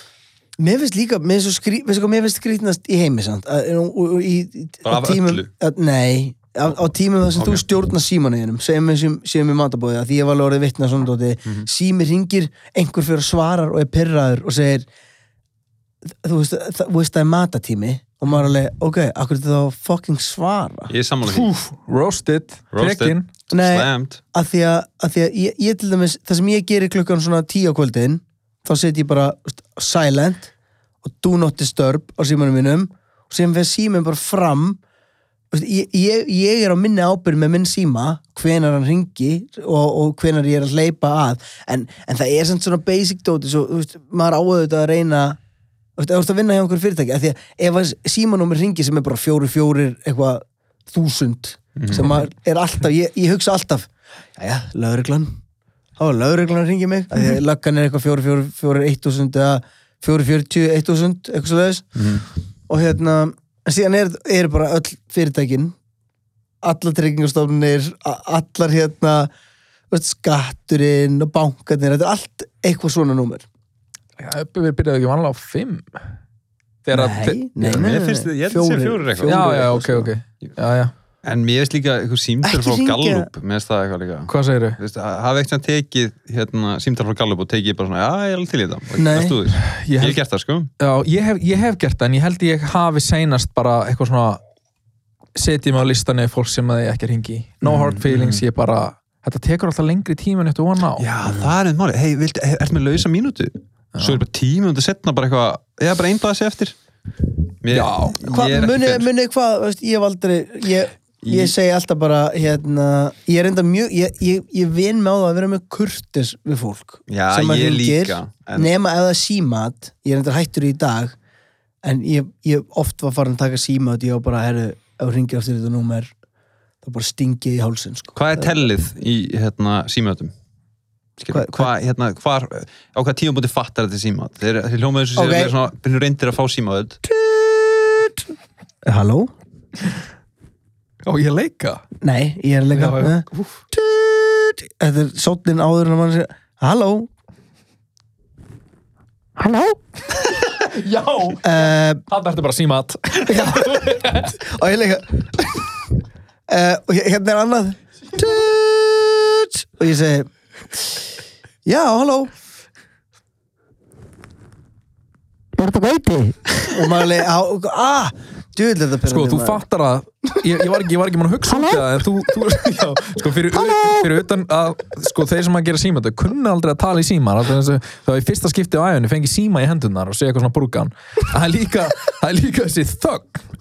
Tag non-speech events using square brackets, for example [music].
Mér finnst líka, mér finnst, svo skrí, veistu hvað, mér finnst skrýtnast í heimi samt að, og, og, og, í, Bara á af tímum, öllu? að, Nei, á, á tímum þar sem Ok. þú stjórnar símaneginum sem, sem, sem er matabóðið því ég var alveg orðið vitna svona dóti Mhm. sími ringir, einhver fyrir að svarar og er pyrraður og segir þú veist, það, þú veist það er matatími og maður er alveg, ok, akkur þetta þá fucking svara Ég er sammála því púf, roasted, Roasted. tekin, Nei. Slammed að því að, að, því að ég, ég til dæmis það sem ég gerir klukkan svona tíu á kvöldin þá set ég bara veist, silent og do not disturb á símanum mínum og sem fyrir síminn bara fram veist, ég, ég, ég er á minni ábyrð með minn síma hvenar hann ringi og, og hvenar ég er að hleypa að en, en það er samt svona basic dóti svo, þú veist, maður áauðvitað að reyna þú veist, ef þú ert að vinna hjá einhverjum fyrirtæki af því að ef að símanúmer ringi sem er bara fjóri fjórir eitthvað þúsund sem að er alltaf, ég, ég hugsa alltaf jæja, lögreglan þá er lögreglan að ringi mig af því að löggan er eitthvað fjóri fjóri fjóri eitt þúsund eða fjóri fjörutíu eitt þúsund eitthvað svo leiðis Mhm. og hérna, en síðan er, er bara öll fyrirtækin allar tryggingastofnir allar hérna þú veist, skatturinn og bankarnir þetta er allt eitthvað svona númer já, við byrjaðum ekki vanlega á fimm. Þegar að- Nei, nei, nei, Mér nei, finnst þið- ég held að sé Fjórir, fjórir eitthvað. Já, já, eitthvað ok, svona. ok, já, já, En mér veist líka eitthvað símtal Ekki frá hringja. Gallup Mér veist það eitthvað líka hvað segirðu? Þú veist, ha- Hafið eitthvað tekið hérna, símtal frá Gallup og tekið bara svona, já, ég er alveg til í þetta Og Nei. það stóð því. Ég Ég held hef gert það, sko Já, ég hef, ég hef gert það en ég held ég hafi seinast bara eitthvað svona setjum á listanni fólk sem að ég ekki er hingi í. No hard feelings, ég bara þetta tekur alltaf lengri tíma en þetta vona á Já, það er einn máli. Hei, viltu- hey, ertu með lausa mínútu? Svo er bara tíma undir setna bara eitthvað, eða bara einn baða sér eftir. Mér, Já. Hvað, ég er ekki munið, fyrir. munið hvað, þú veist, ég hef aldrei ég, ég segi alltaf bara hérna, ég er enda mjög ég, ég, ég vin með á það að vera með kurtis við fólk Já, sem að ég hringir, líka, en- nema ef það er símat, ég er enda hættur í dag en ég, ég oft var farin að taka símat, ég var bara herru, ef hringir eftir þetta númer það bara stingið í hálsinn sko. Hvað er tellið í hérna, símjöndum? Hvað- Hvað, hvað, hérna, hvar, á hvað tíum búti fattar þetta símjönd? Þeir, þeir hljómaður sem Ok. okay. sér svona, byrjum reyndir að fá símjönd. Eh, Halló? Á ég að leika Nei, ég er leika Eh, Já, já. Úff. Tut. Þetta er sótnin áður en að mann segja Halló Halló Já, Eh, það ertu bara símat Og ég leika uh, Og ég- hérna er annað Tut. Og ég segi Já, halló Er þetta gæti? Og maður leik Ah, djúvill er þetta Sko, pirrandi þú maður. fattar að ég, ég var ekki, ég var ekki mann að hugsa út í það en þú, þú, [laughs] já, sko, fyrir, ut- fyrir utan að sko, þeir sem að gera síma þau kunna aldrei að tala í síma þá í fyrsta skipti á æfinu fengi síma í hendunar og segja eitthvað svona brúkan það er líka, það er líka þessi þögg